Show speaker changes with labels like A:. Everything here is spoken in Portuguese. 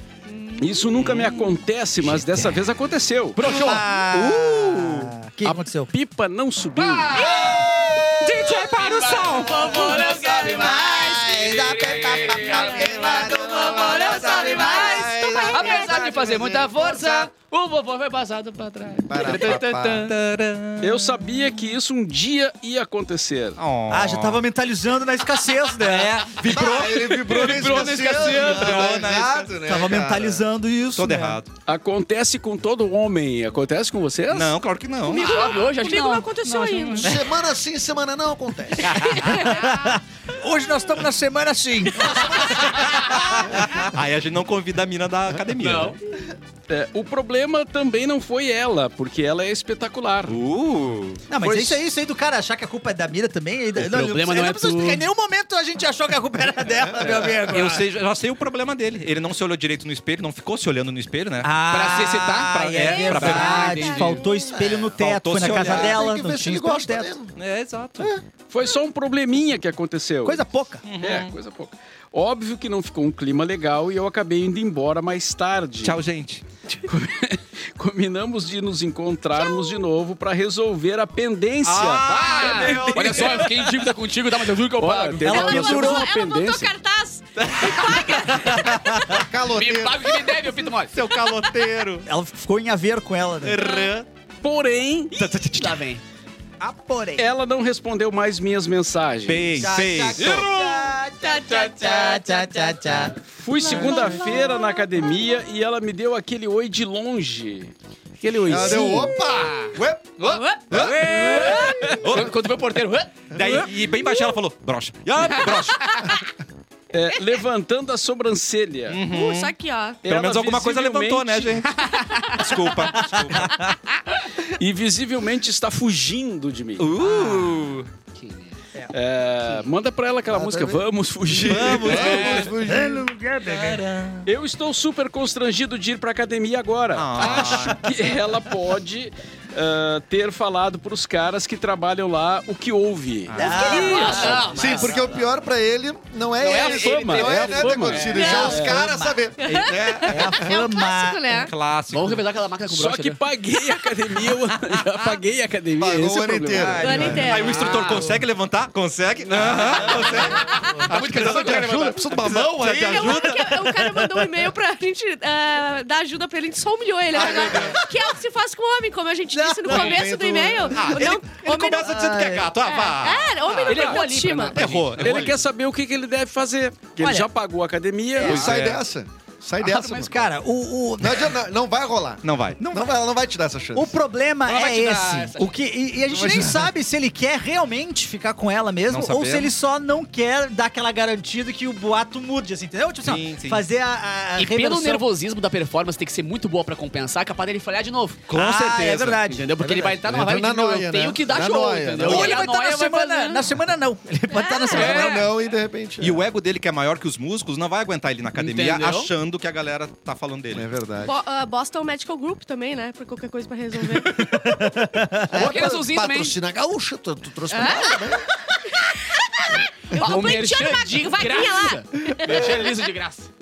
A: Isso nunca me acontece, mas dessa vez aconteceu.
B: Broxou.
C: Ah, O que
A: A
C: aconteceu?
A: pipa não subiu.
B: DJ
C: Tá
B: para o som. Vovô não sabe mais.
C: Ai, dá pra-
B: Vovô não sabe mais. Apesar de fazer muita força, o vovô foi passado pra trás.
A: Eu sabia que isso um dia ia acontecer.
C: Ah, já tava mentalizando na escassez, né? Vibrou.
D: Ah, ele vibrou,
A: Ele vibrou
D: nesse
A: nesse
D: cassino.
A: cassino.
D: Ah, tá errado, né,
C: Tava
D: cara?
C: mentalizando isso.
E: é Todo
C: né?
E: errado.
A: Acontece com todo homem. Acontece com vocês?
E: Não, claro que não.
B: Comigo, não, Ah, hoje, acho que
F: Comigo não
B: não.
F: aconteceu
B: acho que
F: ainda.
D: Semana sim, semana não acontece.
C: Hoje nós estamos na semana sim.
E: Aí a gente não convida a mina da academia.
A: Não.
E: né?
A: É, o problema também não foi ela, porque ela é espetacular.
E: Uh.
C: Não, mas
A: Pois-
C: é isso aí, isso aí do cara achar que a culpa é da Mira também. O
B: problema não é tu.
C: Em nenhum momento a gente achou que a culpa era dela, meu amigo.
E: Eu sei, já sei o problema dele. Ele não se olhou direito no espelho, não ficou se olhando no espelho, né?
C: Ah,
B: Pra se excitar, pra-
C: é,
E: é, pra
B: pegar,
C: verdade.
B: entendi. É.
C: Faltou espelho no teto,
E: faltou
C: foi na
E: se
C: casa
E: olhar.
C: dela,
D: Tem que
C: não
D: ver se
C: tinha espelho
D: ele
C: no
D: gosta né?
C: teto.
D: mesmo.
E: É, exato.
A: Foi só um probleminha que aconteceu.
C: Coisa pouca.
A: É, coisa pouca. Óbvio que não ficou um clima legal e eu acabei indo embora mais tarde.
E: Tchau, gente.
A: Combinamos de nos encontrarmos de novo pra resolver a pendência.
E: Ah,
A: Ah,
E: meu
B: Olha só, eu fiquei em dívida contigo, tá? Mas eu juro que eu
A: Olha,
B: pago.
A: tem uma
F: Ela
A: pessoa
F: levantou,
A: com
F: ela botou
A: pendência.
F: cartaz.
B: Me
D: Caloteiro.
B: paga o que me deve, ô Pito Mole.
E: Seu caloteiro.
C: Ela ficou em haver com ela, né?
D: É.
E: Rã.
A: Porém,
B: Tá bem.
C: Ah,
B: É.
C: porém.
A: ela não respondeu mais minhas mensagens.
E: Fez, fez.
C: Tchá, tchá, tchá, tchá, tchá, tchá.
A: Fui segunda-feira na academia e ela me deu aquele oi de longe. Aquele oi.
D: Ela deu, opa! Ué,
B: Quando- Quando foi o porteiro... "Hã?"
E: Daí, e bem baixo ela falou, brocha. E ela, brocha.
A: É, levantando a sobrancelha.
F: Uh, só aqui, ó.
E: Pelo
A: Ela
E: menos alguma coisa
A: visivelmente-
E: levantou, né, gente? Desculpa, desculpa.
A: E visivelmente está fugindo de mim.
E: Uh.
A: É, manda pra ela aquela música Vamos Fugir. É.
D: vamos né? fugir.
A: Eu estou super constrangido de ir pra academia agora.
E: Ah.
A: Acho que ela pode ah, ter falado pros caras que trabalham lá o que houve.
B: Ah, não,
D: Sim,
B: mas-
D: porque o pior pra ele não é,
A: Não é a
D: ele.
A: fama,
D: Não é,
A: é a
D: não é ter
A: fama.
D: acontecido,
A: É.
D: já os caras saber.
C: É a
F: É um clássico,
C: fama.
F: né?
E: Clássico.
B: Vamos revelar aquela máquina com
A: Só
B: brocha,
A: que
B: né?
A: paguei a academia, eu já paguei a academia.
D: Pagou
A: esse
D: o Ah,
A: é
D: ano
A: problema.
D: inteiro.
F: Do ano
E: Aí o
F: inteiro.
E: instrutor consegue levantar? Consegue? Aham, consegue. Tá muito
D: né,
E: cansado de ajuda? Precisa de uma mão? né, de
F: Eu
E: ajuda?
F: amo É que o cara mandou um e-mail pra gente ah, dar ajuda pra ele, a gente só humilhou ele até agora. Que é o que se faz com homem, como a gente disse no
D: Não,
F: começo do
D: meio do-
F: e-mail.
E: Ah, ele, ele
F: Não, homem não-
E: começa dizendo que é gato. Ah, vá.
F: É, homem não
B: ele errou ali
F: tem
B: pra
F: autoestima.
B: nós.
E: Errou.
A: Ele quer saber o que, que ele deve fazer. Porque
C: Olha.
A: ele já pagou a academia.
D: Pois sai
E: é.
D: dessa. Sai dessa.
C: Mas,
D: mano.
C: cara, o... o-
D: Não, adianta, não, não vai rolar.
E: Não vai.
D: Não, vai, ela não vai te dar essa chance.
C: O problema
B: Ela vai
C: é
B: te dar
C: esse.
B: essa
C: O que, e, e a gente nem sabe se ele quer realmente ficar com ela mesmo
E: Não
C: ou se
E: sabemos.
C: ele só não quer dar aquela garantia de que o boato mude, assim, entendeu? Tipo assim, ó,
E: Sim, sim.
C: fazer a, a a
B: E pelo
C: reversão.
B: nervosismo da performance tem que ser muito boa pra compensar, capaz dele falhar de novo.
C: Com
E: Ah,
C: certeza.
E: é
C: É verdade.
B: Entendeu? Porque ele vai estar numa vibe
D: Ele entra
B: de
D: na
B: novo.
D: noia,
B: Eu tenho
D: né?
B: que dar
D: Na
B: show,
D: noia,
B: entendeu?
D: né?
C: Ou
B: E
C: ele
B: a
C: vai estar
B: noia
C: na semana.
B: é, fazer-
C: Na semana não. Ele pode estar na semana
D: Ela
C: não.
D: não, e de repente.
E: E o ego dele, que é maior que os músculos, não vai aguentar ele na academia
B: Entendeu?
E: achando que a galera tá falando dele.
D: É verdade.
F: Bo ah, Boston Medical Group também, né? Pra qualquer coisa pra resolver.
B: aquele azulzinho também. Ah?
D: Patrocina gaúcha, tu, tu trouxe pra nada, né?
F: Eu
B: O
F: tô
B: merchan
F: pleiteando
B: de
F: uma vaquinha lá.
B: graça. Merchan liso de graça.